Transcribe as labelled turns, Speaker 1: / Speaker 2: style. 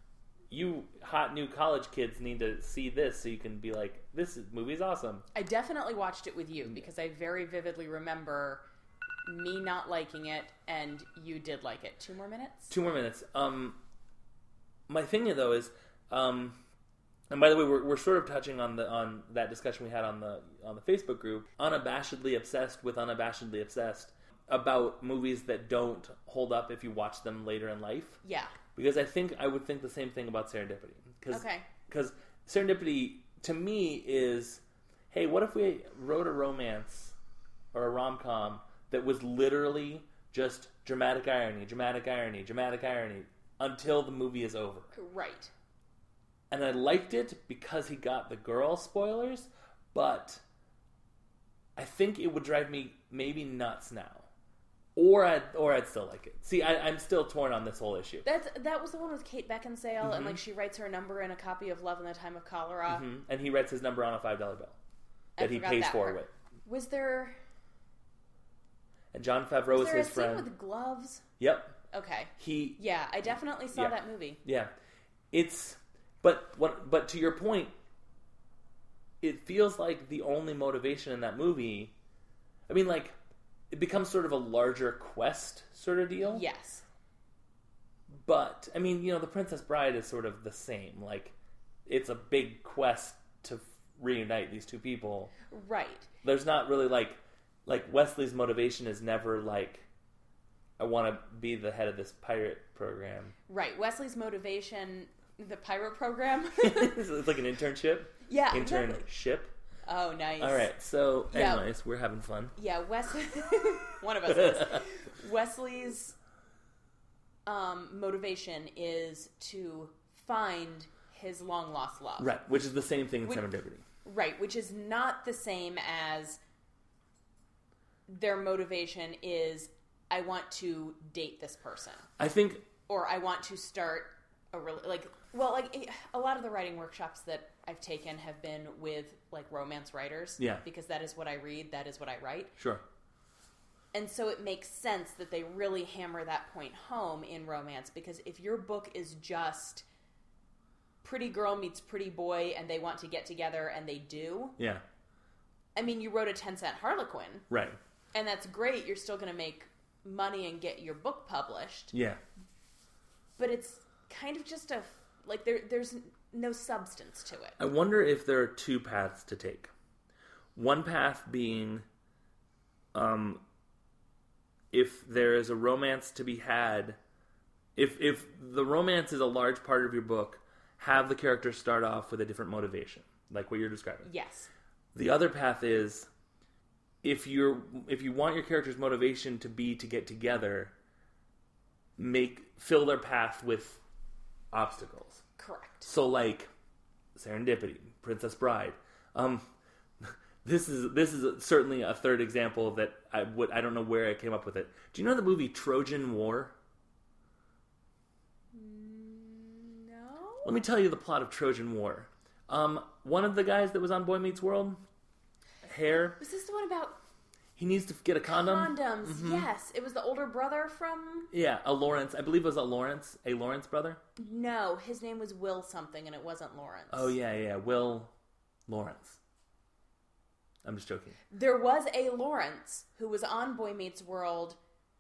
Speaker 1: You hot new college kids need to see this so you can be like, this is- movie's awesome.
Speaker 2: I definitely watched it with you because I very vividly remember me not liking it and you did like it. Two more minutes?
Speaker 1: Two more minutes. Um, my thing though is, um, and by the way, we're, we're sort of touching on the on that discussion we had on the on the Facebook group, unabashedly obsessed with unabashedly obsessed about movies that don't hold up if you watch them later in life.
Speaker 2: Yeah.
Speaker 1: Because I think I would think the same thing about serendipity. Cause,
Speaker 2: Okay.
Speaker 1: Because serendipity to me is, hey, what if we wrote a romance or a rom com that was literally just dramatic irony, dramatic irony, dramatic irony until the movie is over?
Speaker 2: Right.
Speaker 1: And I liked it because he got the girl spoilers, but I think it would drive me maybe nuts now. Or I'd, or I'd still like it. See, I, I'm still torn on this whole issue.
Speaker 2: That's that was the one with Kate Beckinsale and
Speaker 1: Mm-hmm.
Speaker 2: like she writes her number in a copy of Love in the Time of Cholera.
Speaker 1: and he writes his number on a five dollar bill
Speaker 2: I
Speaker 1: that he
Speaker 2: forgot
Speaker 1: pays
Speaker 2: that
Speaker 1: for
Speaker 2: part.
Speaker 1: with.
Speaker 2: Was there
Speaker 1: And John Favreau
Speaker 2: was
Speaker 1: is
Speaker 2: there a
Speaker 1: his
Speaker 2: scene
Speaker 1: friend.
Speaker 2: with gloves?
Speaker 1: Yep,
Speaker 2: Okay.
Speaker 1: he
Speaker 2: Yeah, I definitely saw
Speaker 1: Yeah.
Speaker 2: that movie.
Speaker 1: yeah. It's but what but to your point, it feels like the only motivation in that movie. I mean, like it becomes sort of a larger quest sort of deal.
Speaker 2: Yes.
Speaker 1: But I mean, you know, the Princess Bride is sort of the same. Like it's a big quest to reunite these two people.
Speaker 2: Right.
Speaker 1: there's not really like like Wesley's motivation is never like I want to be the head of this pirate program.
Speaker 2: Right. Wesley's motivation the pirate program.
Speaker 1: it's like an internship.
Speaker 2: yeah. exactly.
Speaker 1: Internship.
Speaker 2: Oh, nice.
Speaker 1: All right. So,
Speaker 2: Yeah.
Speaker 1: anyways, we're having fun.
Speaker 2: Yeah, Wesley. one of us is. Wesley's um, motivation is to find his long lost love.
Speaker 1: Right, which is the same thing in
Speaker 2: Would-
Speaker 1: serendipity.
Speaker 2: Right, which is not the same as their motivation is I want to date this person
Speaker 1: I think
Speaker 2: or I want to start a real like well like eh, a lot of the writing workshops that I've taken have been with like romance writers.
Speaker 1: Yeah.
Speaker 2: Because that is what I read, that is what I write.
Speaker 1: Sure.
Speaker 2: And so it makes sense that they really hammer that point home in romance because if your book is just pretty girl meets pretty boy and they want to get together and they do,
Speaker 1: Yeah.
Speaker 2: I mean, you wrote a 10 cent Harlequin
Speaker 1: Right.
Speaker 2: and that's great. You're still going to make money and get your book published,
Speaker 1: Yeah.
Speaker 2: but it's kind of just a like there there's no substance to it.
Speaker 1: I wonder if there are two paths to take. One path being, um, if there is a romance to be had, if if the romance is a large part of your book, have the characters start off with a different motivation, like what you're describing.
Speaker 2: Yes.
Speaker 1: The other path is, if you're if you want your character's motivation to be to get together, make fill their path with obstacles.
Speaker 2: Correct.
Speaker 1: So like Serendipity, Princess Bride. Um this is this is certainly a third example that I would I don't know where I came up with it. Do you know the movie Trojan War?
Speaker 2: No.
Speaker 1: Let me tell you the plot of Trojan War. Um one of the guys that was on Boy Meets World, hair,
Speaker 2: Was this the one about
Speaker 1: he needs to get a condom.
Speaker 2: condoms?
Speaker 1: mm-hmm.
Speaker 2: Yes. It was the older brother from
Speaker 1: Yeah, a Lawrence. I believe it was a Lawrence, a Lawrence brother.
Speaker 2: No, his name was Will something and it wasn't Lawrence.
Speaker 1: Oh yeah, yeah, Will Lawrence. I'm just joking.
Speaker 2: There was a Lawrence who was on Boy Meets World.